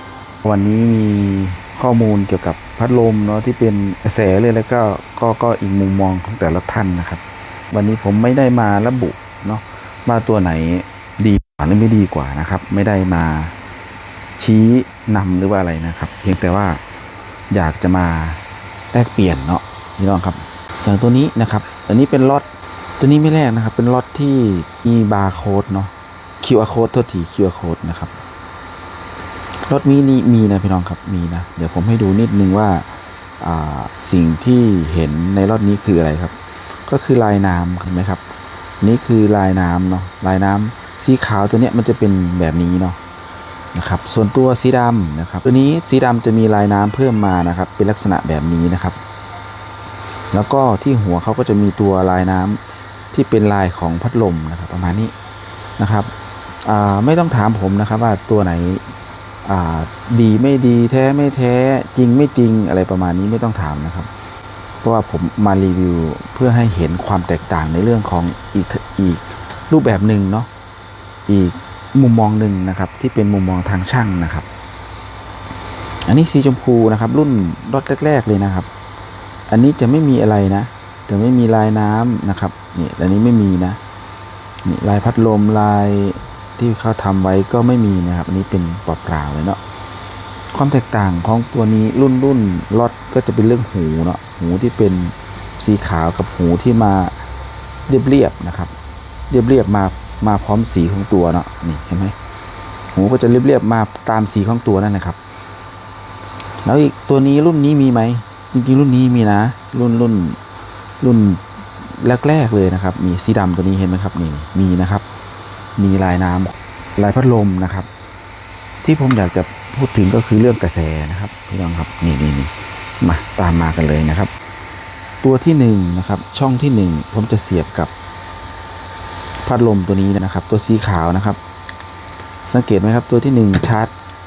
วันนี้มีข้อมูลเกี่ยวกับพัดลมเนาะที่เป็นกระแสเลยแล้วก็ก็ก็อีกมุมมองของแต่ละท่านนะครับ วันนี้ผมไม่ได้มาระบุเนาะว่าตัวไหนดีกว่าหรือไม่ดีกว่านะครับ ไม่ได้มาชี้นำหรือว่าอะไรนะครับ เพียงแต่ว่าอยากจะมาแลกเปลี่ยนเนาะพี่น้องครับอย่างตัวนี้นะครับ อันนี้เป็นล็อตตัวนี้ไม่แรกนะครับ เป็นล็อตที่มีบาร์โค้ดเนาะ QR code โทษที QR code นะครับ รถมีนี่มีนะพี่น้องครับมีนะ เดี๋ยวผมให้ดูนิดนึงว่าสิ่งที่เห็นในรถนี้คืออะไรครับ ก็คือลายน้ำเห็นไหมครับ นี่คือลายน้ำเนาะลายน้ำสีขาวตัวเนี้ยมันจะเป็นแบบนี้เนาะนะครับ ส่วนตัวสีดำนะครับ ตัวนี้สีดำจะมีลายน้ำเพิ่มมานะครับ เป็นลักษณะแบบนี้นะครับ แล้วก็ที่หัวเขาก็จะมีตัวลายน้ำที่เป็นลายของพัดลมนะครับ ประมาณนี้นะครับไม่ต้องถามผมนะครับว่าตัวไหน ดีไม่ดีแท้ไม่แท้จริงไม่จริงอะไรประมาณนี้ไม่ต้องถามนะครับ เพราะว่าผมมารีวิวเพื่อให้เห็นความแตกต่างในเรื่องของอีกอีกรูปแบบหนึ่งเนาะอีกมุมมองหนึ่งนะครับ ที่เป็นมุมมองทางช่างนะครับ อันนี้สีชมพูนะครับ รุ่นรถแรก ๆ เลยนะครับ อันนี้จะไม่มีอะไรนะจะไม่มีลายน้ำนะครับนี่อันนี้ไม่มีนะนี่ลายพัดลมลาย ที่เขาทำไว้ก็ไม่มีนะครับ อันนี้เป็นเปล่าๆเลยเนาะความแตกต่างของตัวนี้รุ่นรุ่นรถก็จะเป็นเรื่องหูเนาะหูที่เป็นสีขาวกับหูที่มาเรียบๆนะครับ เรียบๆมามาพร้อมสีของตัวเนาะนี่เห็นไหมหูก็จะเรียบๆมาตามสีของตัวนั่นแหละครับ แล้วอีกตัวนี้รุ่นนี้มีไหมจริงๆรุ่นนี้มีนะ รุ่นรุ่นรุ่นแรกๆเลยนะครับ มีสีดำตัวนี้เห็นไหมครับนี่มีนะครับ มีลายน้ำลายพัดลมนะครับ ที่ผมอยากจะพูดถึงก็คือเรื่องกระแสนะครับพี่น้องครับนี่นี่นี่มาตามมากันเลยนะครับ ตัวที่หนึ่งนะครับช่องที่หนึ่งผมจะเสียบกับพัดลมตัวนี้นะครับ ตัวสีขาวนะครับ สังเกตไหมครับตัวที่หนึ่งชาร์จ